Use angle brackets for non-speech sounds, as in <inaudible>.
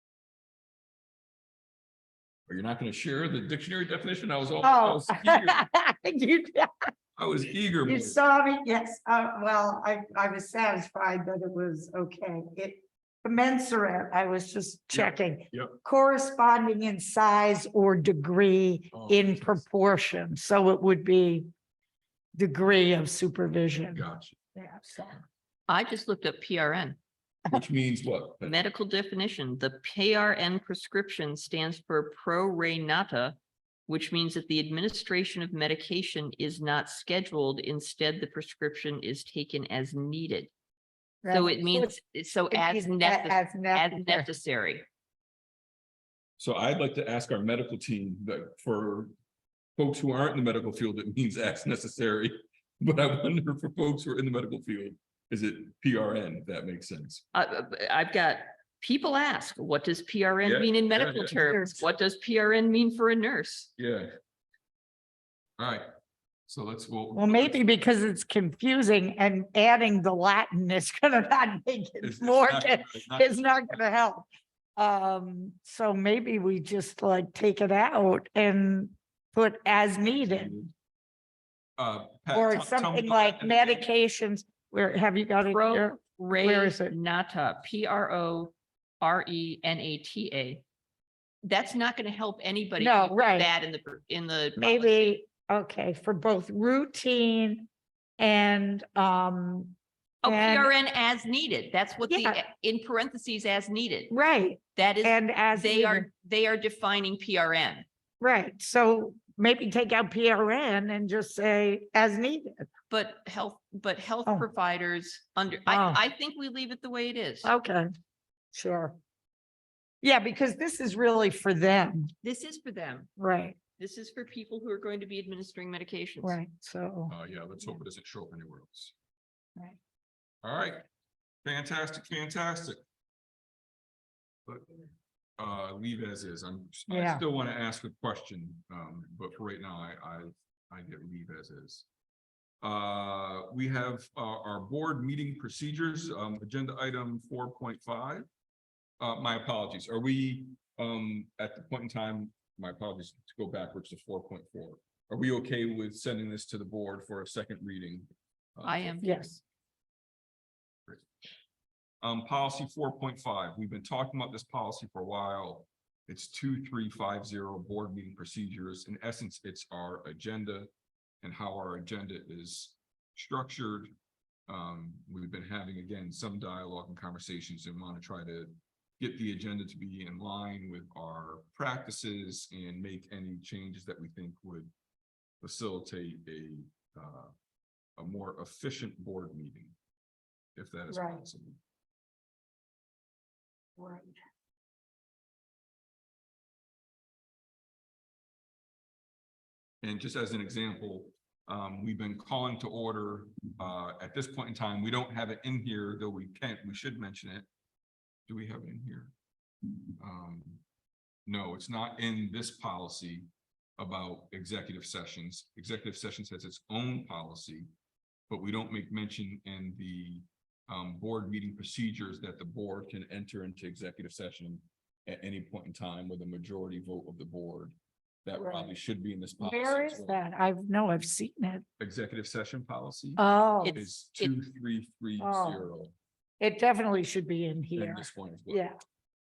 Are you not gonna share the dictionary definition? I was all, I Oh. was <laughs> eager, You I was eager. you saw me, yes, uh, well, I, I was satisfied that it was okay. It commensurate, I was just checking. yep. Corresponding in size or degree Oh. in proportion, so it would be degree of supervision. Gotcha, Yeah, so. I just looked up PRN, which means <laughs> what? medical definition. The PRN prescription stands for pro renata, which means that the administration of medication is not scheduled. Instead, the prescription is taken as needed. So Right. it means, so it as means a- necessary, As as necessary. necessary. So I'd like to ask our medical team that for folks who aren't in the medical field, it means as necessary. <laughs> But I wonder for folks who are in the medical field, is it PRN, if that makes sense? I, uh, I've got, people ask, what does Yeah, PRN mean in medical yeah. terms? What does PRN mean for a nurse? Yeah. All right, so let's, well. Well, maybe because it's confusing and adding the Latin is gonna <laughs> not make It's- it it's more, not- con- it's not- it's not gonna help. Um, so maybe we just like take it out and put as needed. Uh, Pat, Or tell- tell me something about like that again. medications, where, have you got it Pro- here? Where Ray is it? Nata, P R O R E N A T A. That's not going to help anybody. No, who put right. That in the, in the. policy. Maybe, okay, for both routine and, um, Oh, and- PRN as needed. That's what the, Yeah. in parentheses as needed. right, That is, and as. they needed. are, they are defining PRN. Right, so maybe take out PRN and just say as needed. But health, but health Oh. providers under, Oh. I, I think we leave it the way it is. Okay, sure. Yeah, because this is really for them, This is for them. right, This is for people who are going to be administering medications. right, so. Uh, yeah, let's hope it doesn't show up anywhere else. Right. All right, fantastic, fantastic. But, uh, leave as is, I'm, I Yeah. still want to ask a question, um, but for right now, I, I, I get leave as is. Uh, we have, uh, our board meeting procedures, um, agenda item four point five. Uh, my apologies, are we, um, at the point in time, my apologies to go backwards to four point four. Are we okay with sending this to the board for a second reading? Uh, I am. Yes, Um, policy four point five, we've been talking about this policy for a while. It's two, three, five, zero board meeting procedures. In essence, it's our agenda and how our agenda is structured. Um, we've been having, again, some dialogue and conversations and want to try to get the agenda to be in line with our practices and make any changes that we think would facilitate a, uh, a more efficient board meeting, if that is Right. possible. right. And just as an example, um, we've been calling to order, uh, at this point in time, we don't have it in here, though we can't, we should mention it. Do we have it in here? Um, no, it's not in this policy about executive sessions. Executive sessions has its own policy. But we don't make mention in the, um, board meeting procedures that the board can enter into executive session at any point in time with a majority vote of the board. That Right. probably should be in this policy. Where as is well. that? I know, I've seen it. Executive session policy Oh, It's- is two, three, three, Oh, zero. it definitely should be in And here. this one as well. Yeah,